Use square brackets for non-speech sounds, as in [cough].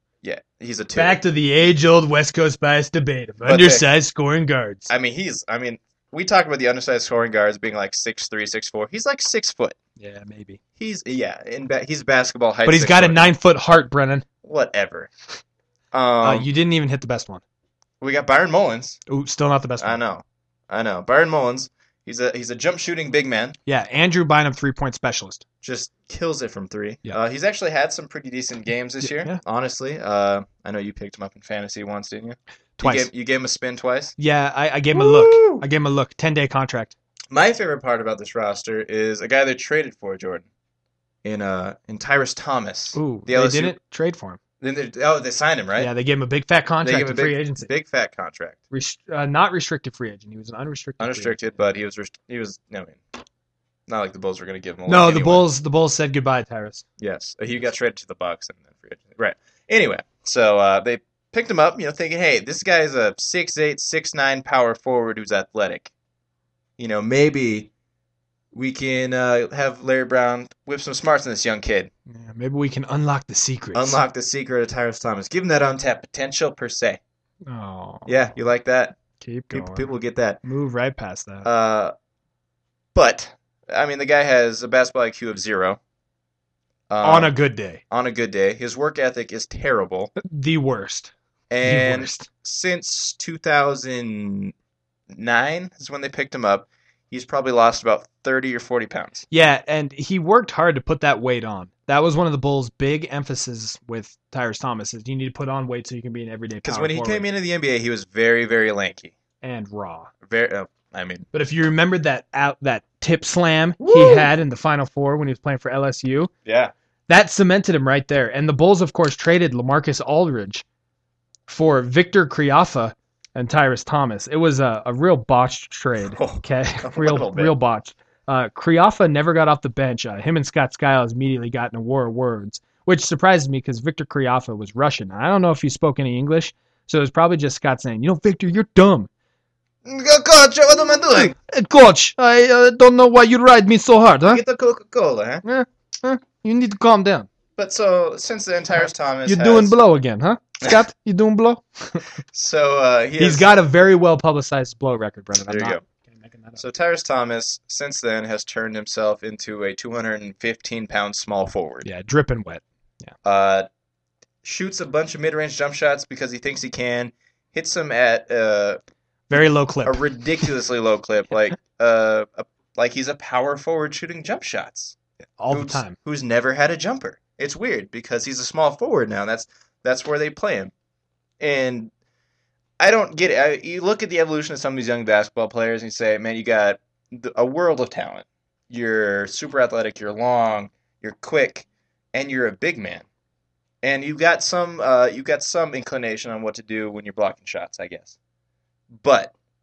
Yeah, he's a two. Back to the age old West Coast bias debate of they- undersized scoring guards. I mean, he's. I mean, we talk about the undersized scoring guards being like six three, six four. He's like six foot. yeah, maybe. He's yeah, in ba- he's basketball height. But he's six got a foot. nine foot heart, Brennan. Whatever. [laughs] Um, uh, you didn't even hit the best one. we got Byron Mullins. Ooh, still not the best I one. know, I know. Byron Mullins. He's a he's a jump shooting big man. Yeah, Andrew Bynum three point specialist. Just kills it from three. Yeah. Uh, he's actually had some pretty decent games this Yeah, year. yeah. Honestly, uh, I know you picked him up in fantasy once, didn't you? Twice. You gave, you gave him a spin twice. Yeah, I, I gave him a look. I gave him a look. Ten day contract. My favorite part about this roster is a guy they traded for Jordan, in uh in Tyrus Thomas. Ooh, the they LSU didn't trade for him. Then they, oh, they signed him, right? Yeah, they gave him a big fat they contract gave in him free big, agency. big fat contract, Rest- uh, not restricted free agent. He was an unrestricted. free unrestricted, but he was rest- he was. I mean, not like the Bulls were going to give him. A agent. No, lot the anyway. Bulls. The Bulls said goodbye, Tyrus. Yes, he got traded to the Bucks and then free agent. Right. Anyway, so uh, they picked him up, you know, thinking, hey, this guy is a six eight, six nine power forward who's athletic. You know, maybe we can uh, have Larry Brown whip some smarts on this young kid. Yeah, maybe we can unlock the secrets. Unlock the secret of Tyrus Thomas. Give him that untapped potential per se. Oh, Yeah, you like that? Keep going. People, people get that. move right past that. Uh, but I mean, the guy has a basketball IQ of zero. Uh, On a good day, on a good day, his work ethic [laughs] is terrible. the worst. the And worst. since 2009 is when they picked him up. He's probably lost about 30 or 40 pounds. Yeah, and he worked hard to put that weight on. That was one of the Bulls' big emphasis with Tyrus Thomas is you need to put on weight so you can be an everyday. Because power when he forward came into the NBA, he was very, very lanky. and raw. Very, uh, I mean, But if you remember that out that tip slam Woo! he had in the Final Four when he was playing for LSU, yeah, that cemented him right there. And the Bulls, of course, traded Lamarcus Aldridge for Victor Kriafa and Tyrus Thomas. It was a, a real botched trade. [laughs] Oh, Okay, a little real bit. real botch. Uh, Kriafa never got off the bench. Uh, him and Scott Skiles immediately got in a war of words, which surprised me because Victor Kriafa was Russian. I don't know if he spoke any English, so it was probably just Scott saying, "You know, Victor, you're dumb." Coach, what am I doing? Hey, coach, I uh, don't know why you ride me so hard, huh? Get the Coca Cola, huh? You need to calm down. But so since then, Tyrus Thomas, You're has- doing blow again, huh? Scott, you doing blow? So uh, he He's has- got a very well publicized blow record, Brendan. I'm There you not go. okay, making that up. So Tyrus Thomas, since then, has turned himself into a 215 pound small forward. Yeah, dripping wet. Uh, shoots a bunch of mid range jump shots because he thinks he can. Hits them at uh, Very low clip. a ridiculously low clip, like uh, a like he's a power forward shooting jump shots. all the who's- time. Who's never had a jumper. It's weird because he's a small forward now. That's that's where they play him. And I don't get it. I, you look at the evolution of some of these young basketball players and you say, man, you got th- a world of talent. You're super athletic. You're long. You're quick, and you're a big man. And you've got some uh, you've got some inclination on what to do when you're blocking shots, I guess. But